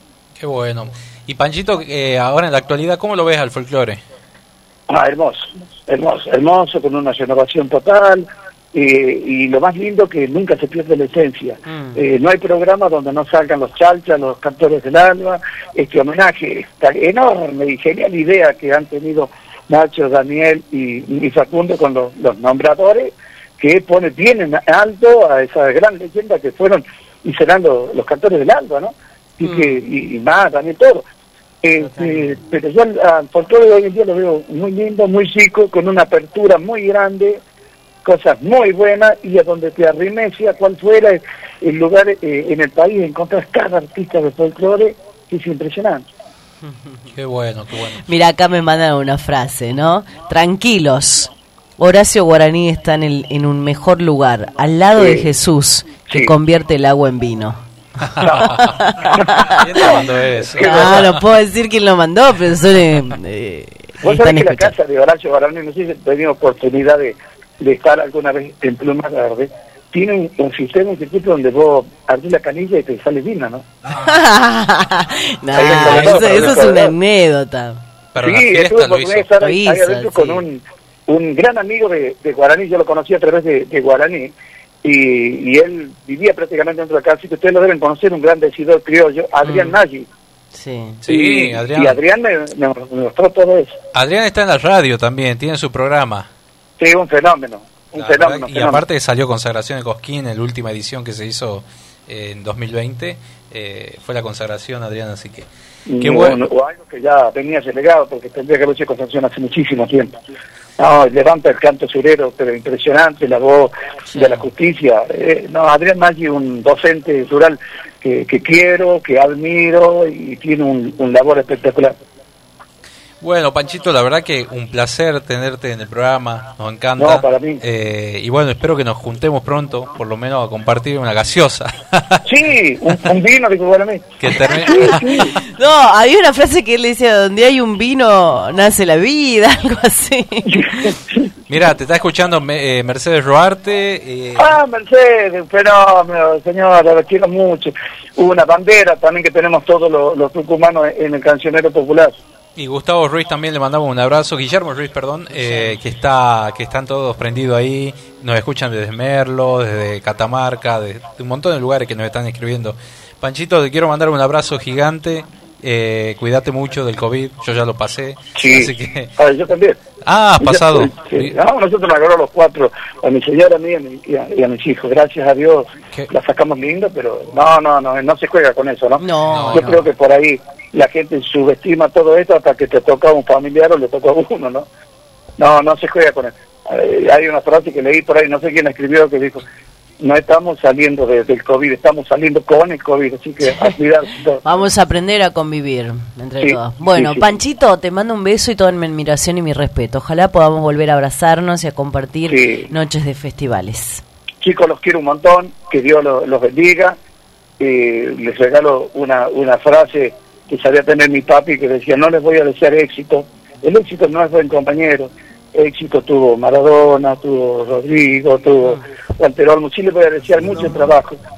Qué bueno. Y Panchito, eh, ahora en la actualidad, ¿cómo lo ves al folclore? Ah, hermoso, hermoso, hermoso, con una renovación total, eh, y lo más lindo que nunca se pierde la esencia. Mm. Eh, no hay programa donde no salgan los chalchas, los cantores del alma, este homenaje, esta enorme y genial idea que han tenido Nacho, Daniel y, Facundo con los, nombradores, que pone bien alto a esa gran leyenda que fueron y serán los, cantores del alma, ¿no? Y, mm. que, y, más, Daniel, todo. Este, pero yo al folclore de hoy en día lo veo muy lindo, muy chico, con una apertura muy grande, cosas muy buenas y a donde te arrimes, a cual fuera el lugar eh, en el país, encontrar cada artista de folclore, es impresionante. Qué bueno, qué bueno. Mira, acá me mandan una frase, ¿no? Tranquilos. Horacio Guaraní está en, el, en un mejor lugar, al lado de Jesús, que convierte el agua en vino. ¿Quién lo mandó eso? Ah, no puedo decir quién lo mandó, pero son... Eh, Vos sabés que la casa de Horacio Guaraní, no sé si he tenido oportunidad de, de estar alguna vez en Pluma Verde, tiene un, sistema, un circuito donde vos abrís la canilla y te sale vino, ¿no? no eso, es una anécdota. sí, estuve por estar ahí, adentro con un, un gran amigo de, de, Guaraní, yo lo conocí a través de, de Guaraní, y, y, él vivía prácticamente dentro de la casa, que ustedes lo deben conocer, un gran decidor criollo, Adrián mm. Nagy. Sí, sí Adrián. Y Adrián me, me, mostró todo eso. Adrián está en la radio también, tiene su programa. Sí, un fenómeno. Un fenómeno, y aparte salió Consagración de Cosquín en la última edición que se hizo en 2020. Eh, fue la consagración, Adrián, así que. Qué bueno. O algo que ya venía delegado, porque tendría que haber hecho consagración hace muchísimo tiempo. No, levanta el canto surero, pero impresionante, la voz de la justicia. Eh, no, Adrián Maggi, un docente rural que, que quiero, que admiro y tiene un, un labor espectacular. Bueno, Panchito, la verdad que un placer tenerte en el programa, nos encanta. No, para mí. Eh, y bueno, espero que nos juntemos pronto, por lo menos a compartir una gaseosa. Sí, un, vino, dijo para mí. Que No, había una frase que él decía, donde hay un vino nace la vida, algo así. Mira, te está escuchando eh, Mercedes Roarte. Eh... Ah, Mercedes, fenómeno, señora, la quiero mucho. Una bandera también que tenemos todos los, los tucumanos en el cancionero popular. Y Gustavo Ruiz también le mandamos un abrazo, Guillermo Ruiz, perdón, eh, que está que están todos prendidos ahí, nos escuchan desde Merlo, desde Catamarca, de, un montón de lugares que nos están escribiendo. Panchito, te quiero mandar un abrazo gigante, eh, cuídate mucho del COVID, yo ya lo pasé. Sí, así que... yo también. Ah, pasado. nosotros nos agarró los cuatro, a mi señora, a mí y a, mis hijos. Gracias a Dios la sacamos linda, pero no, no, no, no se juega con eso, ¿no? no yo creo que por ahí la gente subestima todo esto hasta que te toca a un familiar o le toca a uno, ¿no? No, no se juega con eso. hay una frase que leí por ahí, no sé quién escribió, que dijo, no estamos saliendo del COVID, estamos saliendo con el COVID, así que a Vamos a aprender a convivir entre todos. Bueno, Panchito, te mando un beso y toda mi admiración y mi respeto. Ojalá podamos volver a abrazarnos y a compartir noches de festivales. Chicos, los quiero un montón, que Dios los, bendiga. Eh, les regalo una, una frase que sabía tener mi papi que decía, no les voy a desear éxito. El éxito no es buen compañero, éxito tuvo Maradona, tuvo Rodrigo, tuvo Walter Olmo. Sí les voy a desear mucho trabajo,